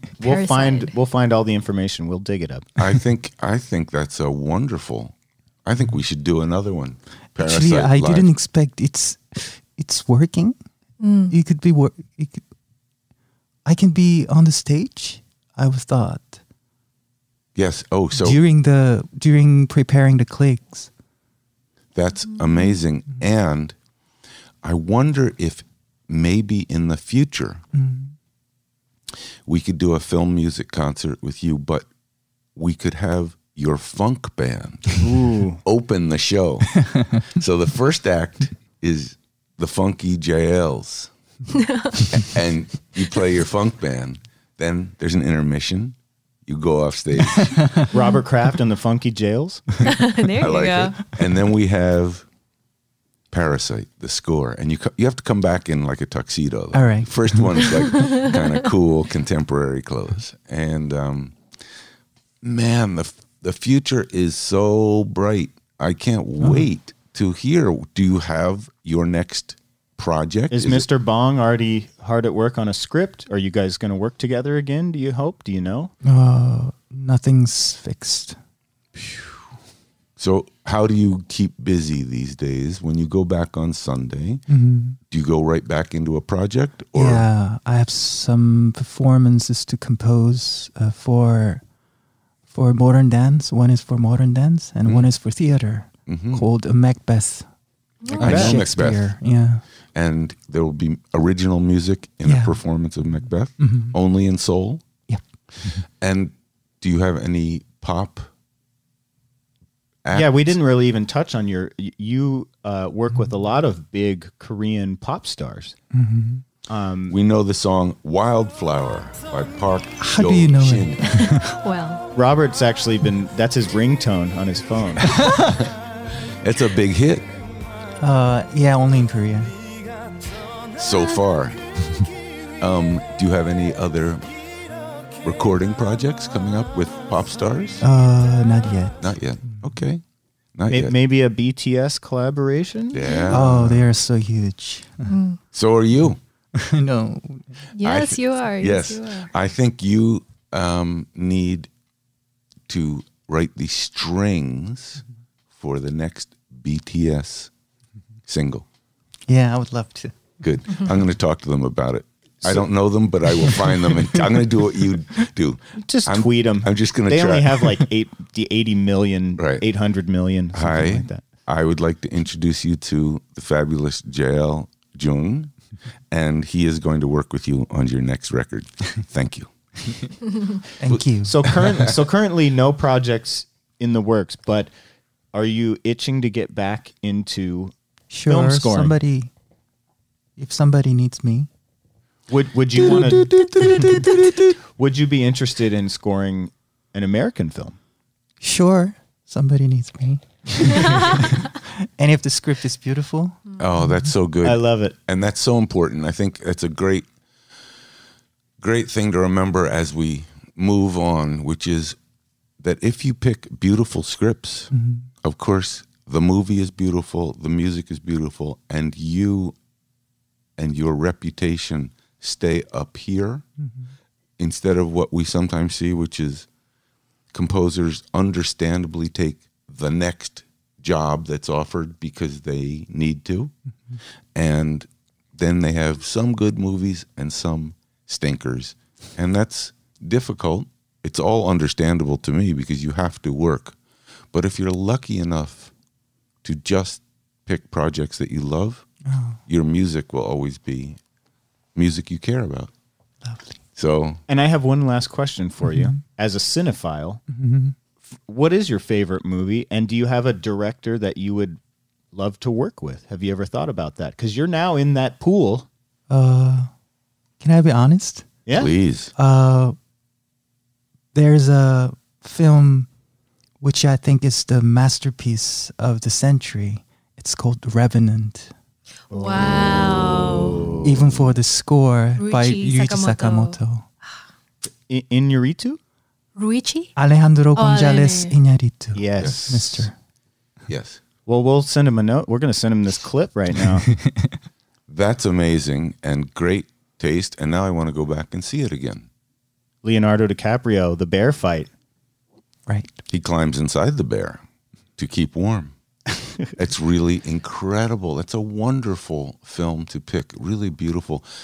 We'll find. We'll find all the information. We'll dig it up. I think I think that's a wonderful. I think we should do another one. Actually, I Live. didn't expect it's it's working. Mm. You could be work. Could, I can be on the stage. I was thought Yes. Oh, so during the during preparing the clicks. that's mm. amazing. Mm-hmm. And I wonder if maybe in the future mm-hmm. we could do a film music concert with you, but we could have your funk band open the show. so the first act is the funky JLs. and you play your funk band. Then there's an intermission. You go off stage. Robert Kraft and the Funky Jails. there you I like go. it. And then we have Parasite, the score, and you co- you have to come back in like a tuxedo. All right. First one is like kind of cool contemporary clothes, and um, man, the f- the future is so bright. I can't wait to hear. Do you have your next project? Is, it- Mr. Bong already hard at work on a script? Are you guys going to work together again? Do you hope? Do you know? Uh, nothing's fixed. So, how do you keep busy these days? When you go back on Sunday, do you go right back into a project, or yeah, I have some performances to compose uh, for for modern dance. One is for modern dance, and one mm-hmm. is for theater mm-hmm. called Macbeth. I know Macbeth. Yeah. and there will be original music in a performance of Macbeth, mm-hmm. only in Seoul. Yep. And do you have any pop? Yeah, we didn't really even touch on your. You uh, work with a lot of big Korean pop stars. Um, We know the song "Wildflower" by Park. How do you know Shin. Well, Robert's actually been. That's his ringtone on his phone. It's a big hit Uh, yeah, only in Korea. so far. um, do you have any other recording projects coming up with pop stars? Uh, not yet. Not yet. Okay, not May- yet. Maybe a BTS collaboration. Yeah. Oh, they are so huge. So are you. no. yes, th- you are. Yes, Yes, you are. I think you um, need to write the strings for the next BTS single. Yeah, I would love to. Good. I'm going to talk to them about it. I don't know them, but I will find them, and I'm going to do what you do. Just I'm- tweet them. I'm just going to They try. only have like eight, the 80 million, Right. 800 million, something Hi. like that. I would like to introduce you to the fabulous Jaeil Jung, and he is going to work with you on your next record. Thank you. Thank you. So current, so currently, no projects in the works. But are you itching to get back into sure, film scoring? somebody, if somebody needs me, Would Would you want to? would you be interested in scoring an American film? sure, somebody needs me. and if the script is beautiful, Oh, that's mm-hmm. so good. I love it. and that's so important. I think that's a great, great thing to remember as we move on, which is that if you pick beautiful scripts, mm-hmm. of course, the movie is beautiful, the music is beautiful, and you and your reputation stay up here mm-hmm. instead of what we sometimes see, which is composers understandably take the next job that's offered because they need to. And then they have some good movies and some stinkers. And that's difficult. It's all understandable to me because you have to work. But if you're lucky enough to just pick projects that you love, oh. your music will always be music you care about. Lovely. So And I have one last question for you. Mm-hmm. As a cinephile, f- what is your favorite movie? And do you have a director that you would love to work with? Have you ever thought about that? Because you're now in that pool. Uh, can I be honest? Yeah. please. Uh, there's a film which I think is the masterpiece of the century. It's called The Revenant. Wow. Even for the score by Ryuichi Yuichi Sakamoto. Sakamoto. I- Iñárritu? Ryuichi? Alejandro Oh, Gonzalez Iñárritu. Yes. Mister. Yes. Well, we'll send him a note. We're going to send him this clip right now. That's amazing and great taste. And now I want to go back and see it again. Leonardo DiCaprio, the bear fight. Right. He climbs inside the bear to keep warm. it's really incredible. It's a wonderful film to pick. Really beautiful.